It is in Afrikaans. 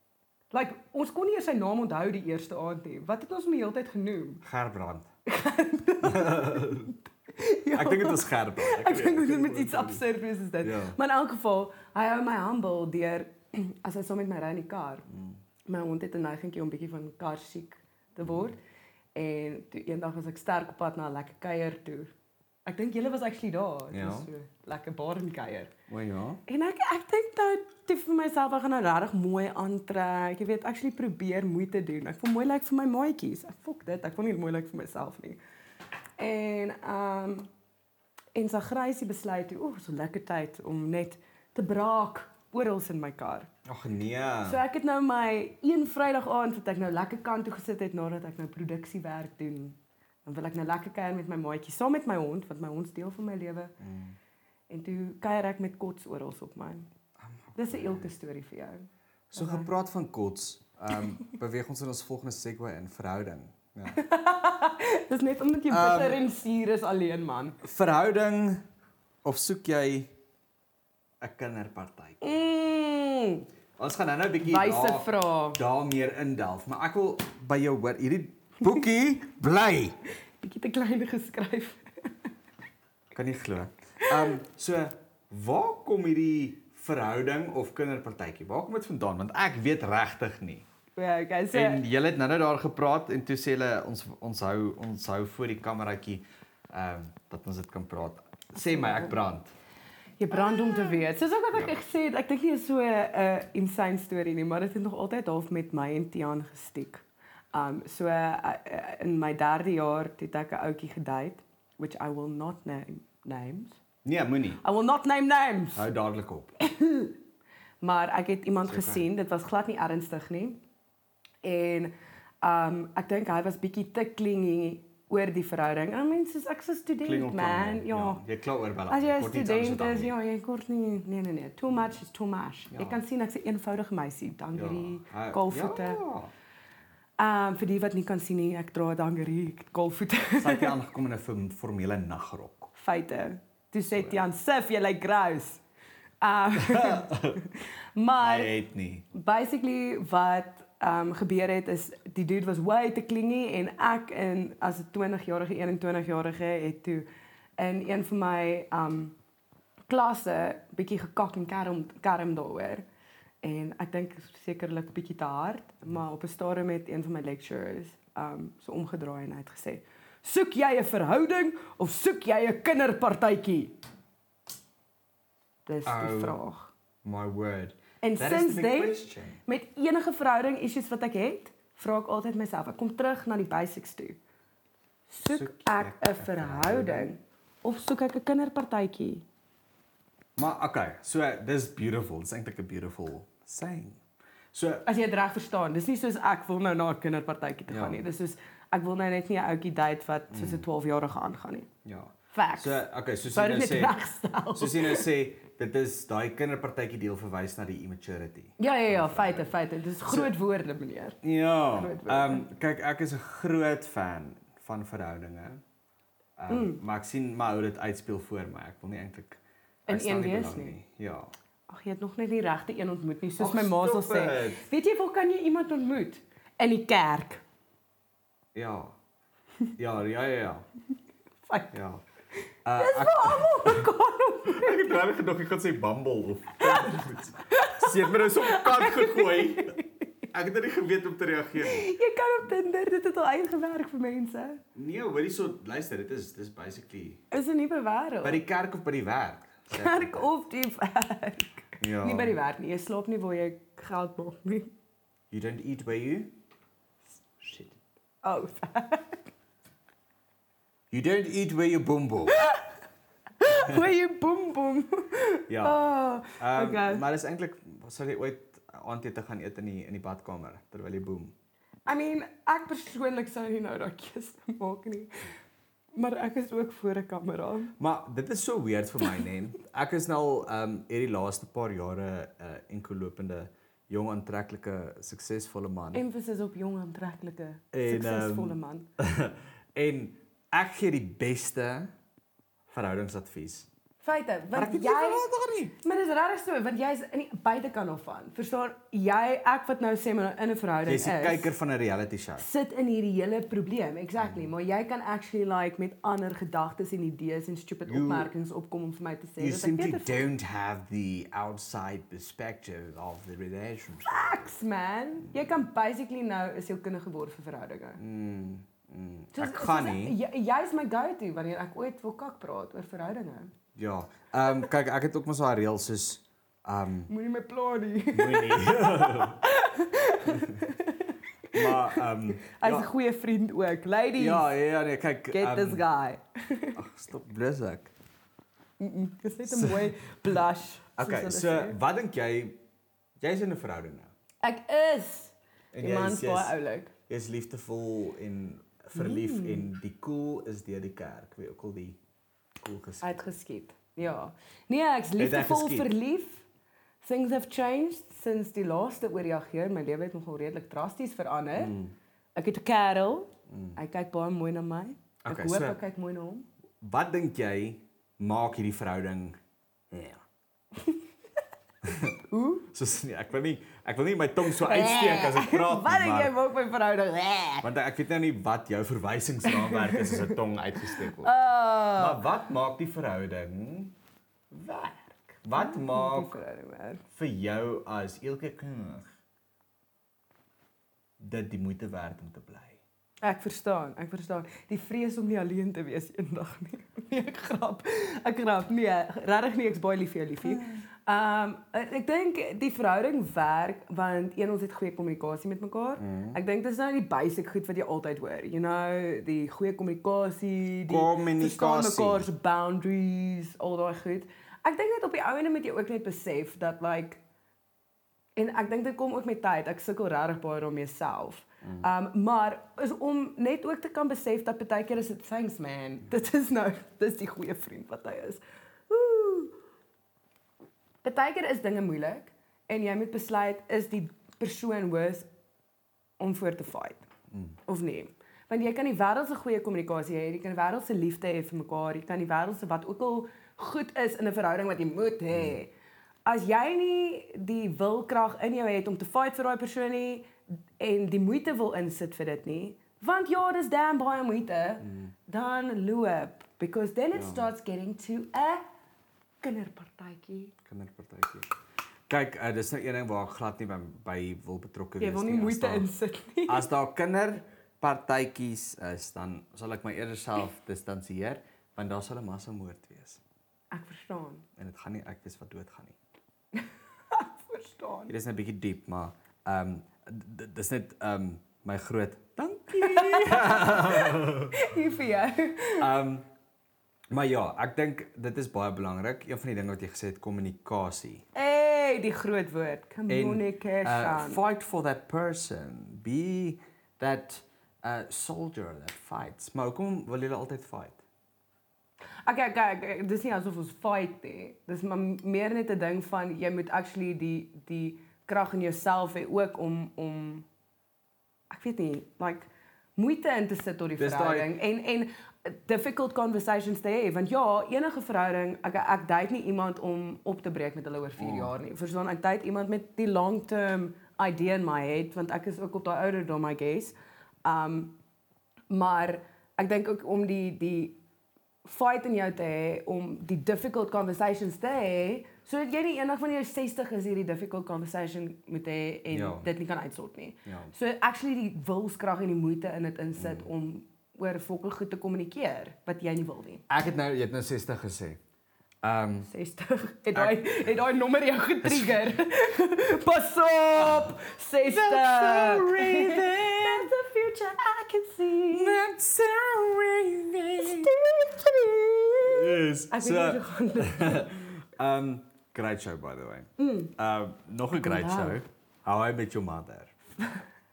like ons kon nie eers sy naam onthou die eerste aand nie. Wat het ons hom die hele tyd genoem? Gerbrand. Ja. Ek dink dit was Gerbrand. Ek dink dit moet iets absurd wees is dit. Ja. Maar in elk geval, hy hou my humble deur as hy saam met my ry in die kar. Mm. My hond het 'n neigingkie om bietjie van kar siek te word. En toe eendag was ek sterk op pad na 'n lekker kuier toe. Ek dink julle was actually daar. Dit Ja. was so lekker bar en kuier. O ja. En ek ek dink nou toe vir myself ek gaan nou regtig mooi aantrek. Jy weet, actually probeer moeite doen. Ek wil mooi lyk like vir my maatjies. Ek fok dit. Ek wil nie mooi lyk like vir myself nie. En ehm um, en sa grysie besluit toe, oeg, so lekker tyd om net te braak oral in my kar. Ag nee. So ek het nou my een Vrydag aand wat ek nou lekker kant toe gesit het nadat ek nou produksiewerk doen. Dan wil ek nou lekker kuier met my maatjie, saam met my hond, want my hond is deel van my lewe. Mm. En toe kuier ek met kots oral op Oh my. Dis 'n elke storie vir jou. So gepraat van kots, ehm um, beweeg ons in ons volgende segue in verhouding. Ja. Dis net omdat jy bitter en suur is alleen man. Verhouding of soek jy 'n kinderpartytjie? Mm, Ons gaan nou-nou 'n bietjie wyse daar, vraag. daar meer indelf, maar ek wil by jou hoor, hierdie boekie bly. Bietjie te klein geskryf. Kan nie glo. Ehm um, so waar kom hierdie verhouding of kinderpartytjie? Waar kom dit vandaan? Want ek weet regtig nie. Ja, okay, so En julle het nou-nou daar gepraat en toe sê hulle ons ons hou ons hou voor die kameraatjie ehm um, dat ons dit kan praat. Sê my ek brand. Jy brand om te weet. Soos ook wat ek gesê het, ek dink nie is so 'n uh, insane storie nie, maar dit het nog altyd half met my en Tiaan gestiek. Um so uh, uh, in my derde jaar het ek 'n ouetjie gedate which I will not name names. Nee, moenie. I will not name names. Hou dadelik op. Maar ek het iemand Seker. gesien, dit was glad nie ernstig nie. En um ek dink hy was bietjie te klingy oor die verhouding. I mean, soos ek so student man, ja. Jy kla oor balans. As jy 'n student is, ja, jy kort nie nee nee nee, too much is too much. Ja. Ja. Jy kan sien ek's 'n eenvoudige meisie, dangerie, ja. kaalvoete. Ehm Ja. ja. um, vir die wat nie kan sien nie, ek dra dangerie, kaalvoete. Sy het hier aangekom in 'n form- formele nagrok. Feite. Toe sê Tian, "Sif, jy lyk gross." Ehm maar Hy het nie. basically wat um gebeur het is die dude was way te klingy en ek in as 'n 20-jarige 21-jarige het toe in een van ehm, my um klasse bietjie gekak en kerm kerm daaroor. En ik denk zekerlijk een beetje te hard, maar op een stadium met een van mijn lecturers ehm zo omgedraaid en uitgezet. Zoek jij een verhouding of zoek jij een kinderpartijtjie? Dat is de Oh. vraag. My word. En That is sinds the then, big question. met enige verhouding issues wat ek het, vra ek altyd myself, ek kom terug na die basics toe. Soek Soek ek ek 'n een verhouding of soek ek 'n kinderpartytjie? Maar okay, so dis beautiful. Dis eintlik 'n beautiful saying. So As jy dit reg verstaan, dis nie soos ek wil nou na 'n kinderpartytjie toe Ja. gaan nie. Dis soos ek wil nou net nie 'n ouetjie date wat soos 'n 12-jarige aangaan nie. ja. Facts. So So, okay, soos Wou jy dit nou net sê, regstel. soos jy nou sê, dit is daai kinderpartytjie deel verwys na die immaturity. ja ja ja, feite, feite. Dis groot woorde, meneer. Ja. Groot woord. Ehm kyk, ek is 'n groot fan van verhoudinge. Ehm Mm. um, maar ek sien maar hoe dit uitspeel voor my. Ek wil nie eintlik In hy staan een nie wees belang nie. Ja. Ag, jy het nog net die regte een ontmoet nie, soos Ag, my ma sal stop sê. het. Weet jy waar kan jy iemand ontmoet? In die kerk. Ja. Ja, ja, ja, ja. Feit. Ja. Uh, ek Almal mekaar ontmoet. Ek het regtig gedog ek gaan sê Bumble of Seet my nou so op kant gegooi. Ek het nie geweet om te reageer nie. Jy kan op Tinder, dit het al uitgewerk vir mense. Nee, hoorie so, luister, dit is dis basically Is 'n nuwe wêreld. by die kerk of by die werk. sê ek. werk of die werk. Ja. Nie by die werk nie, jy slaap nie waar jy geld maak nie. You don't eat where you shit. Oh, You don't eat where you bumble. waar jy boem boem. Ja. Oh, Um, okay. Maar dis eintlik sal jy ooit aandete gaan eet in die in die badkamer terwyl jy boem. I mean, ek persoonlik sou nie nou daai keuse maak nie. Maar ek is ook voor 'n kamera. Maar dit is so weird vir my, nee. Ek is nou al ehm um, hierdie laaste paar jare 'n uh, enkelopende jong aantreklike suksesvolle man. Emphasis op jong aantreklike, En, ehm, suksesvolle man. en ek gee die beste verhoudingsadvies. Feite, Maar ek want het nie jy geweet daar nie. Maar dis regtig so, want jy's in die buitekant daarvan. Verstaan? Jy ek wat nou sê maar in 'n verhouding Jy's is. 'n kyker van Hmm. 'n reality show. sit in hierdie hele probleem. Exactly, maar jy kan actually like met ander gedagtes en idees en stupid You- opmerkings opkom om vir my te sê You dat ek simply beter f- don't have the outside perspective of the relationship. facts man. Jy kan basically nou 'n sielkundige word vir verhoudinge. Mm, mm. Soos- Ek gaan soos- nie. jy- Jy's my go-to wanneer ek ooit wil kak praat oor verhoudinge. Ja. Ehm um, kyk, ek het ook maar so 'n reël soos ehm um, Moenie my pla nie. Moenie. maar ehm um, Hy's 'n ja, goeie vriend ook. Lady, ja, ja, nee, kyk. get ehm, this guy. Ag, stop blus ek. Mm, mm, Dis net 'n mooi blush. soos Okay, hulle so sê. wat dink jy jy's in 'n verhouding nou? ek is En iemand baie jy's oulik. jy's liefdevol en verlief mm. en die cool is deur die kerk, weet ook al die cool gesprek. uitgeskiet. Ja. Nee, ek's Het hy liefdevol geskiet? verlief. Things have changed since die laaste oorjaggeer. My lewe het nogal redelik drasties verander. Mm. Ek het 'n kerel. Mm. Hy kyk baie mooi na my. Okay, Ek okay, hoop so- so... ek kyk mooi na hom. Wat dink jy maak hierdie verhouding? Ja. Hoe? So nee, ek wil nie ek wil nie my tong so uitsteek as ek praat nie, Wat dink maar- jy maak my verhouding? Eh. Want ek weet nou nie wat jou verwysingsraamwerk is as 'n tong uitgesteek word. Oh. Maar wat maak die verhouding werk? Wat die maak verhouding werk. vir jou as elke kind dit die moeite werd om te bly? Ek verstaan, ek verstaan. Die vrees om nie alleen te wees eendag nie. Nee, ek grap. Ek grap. Nee, regtig nie, ek's baie lief vir jou, liefie. Ehm um, ek dink die verhouding werk want een ons het goeie kommunikasie met mekaar. Mm. Ek dink dis nou die basic goed wat jy altyd hoor. You know, die goeie kommunikasie, die verstaan Kommunikasie. mekaar se boundaries, al daai goed. Ek dink net op die ouene moet jy ook net besef dat like En ek dink dit kom ook met tyd. Ek sukkel regtig baie daarmee self. Um maar is om net ook te kan besef dat baie keer is dit thanks man. Dit is nou dis die goeie vriend wat hy is. Ooh. Baie keer is dinge moeilik en jy moet besluit is die persoon worth om voor te fight Mm. of nie. Want jy kan die wêreld se goeie kommunikasie hê, jy kan die wêreld se liefde hê vir mekaar, jy kan die wêreld se wat ook al goed is in 'n verhouding wat jy moet hê. As jy nie die wilkrag in jou het om te fight vir daai persoon nie en die moeite wil insit vir dit nie, want ja, dis damn baie moeite, dan loop because then it Ja. starts getting to a kinderpartytjie. Kinderpartytjie. Kyk, eh, dis nou een ding waar ek glad nie by, by wil betrokke wees Jy wil nie as moeite daar- Ah. insit nie. As daar kinderpartytjies is, dan sal ek my eerder self distansieer want daar sal 'n massamoord wees Ek verstaan. en dit gaan nie ek wees wat doodgaan nie. Ek verstaan. Dit is net 'n bietjie diep, maar ehm d- d- dis net ehm my groot dankie. Hier vir jou. Ehm maar ja, ek dink dit is baie belangrik. Een van die dinge wat jy gesê het, kommunikasie. Hey, die groot woord, uh, communication. fight for that person. Be that uh soldier that fights. Maar hoekom wil julle altyd fight? Okay, okay, okay, dis nie asof ons fight nie. Dis maar meer net 'n ding van jy moet actually die die krag in jouself hê ook om om ek weet nie, like moeite in te sit tot die Dis daai- verhouding en en difficult conversations te hê want ja, enige verhouding, ek ek date nie iemand om op te breek met hulle oor Mm. 4 jaar nie. Verstaan, ek date iemand met die long term idea in my head want ek is ook op daai ouderdom, I guess. Um maar ek dink ook om die die fight in jou te hê om die difficult conversations te hê sodat jy nie eendag wanneer jy 60 is hierdie difficult conversation moet hê en ja. Ja. dit nie kan uitsort nie. Ja. So actually die wilskrag en die moeite in dit insit mm. om oor fokkel goed te kommunikeer wat jy nie wil nie. Ek het nou jy het nou 60 gesê. Ehm 60 het daai het daai nommer jou getrigger. Pas op. 60. That's the future I can see. That's so raving. Yes. Ek weet So, nie hoe gaan dit. um great show by the way. Mm. Um nog 'n great onthou. show. How I Met Your Mother.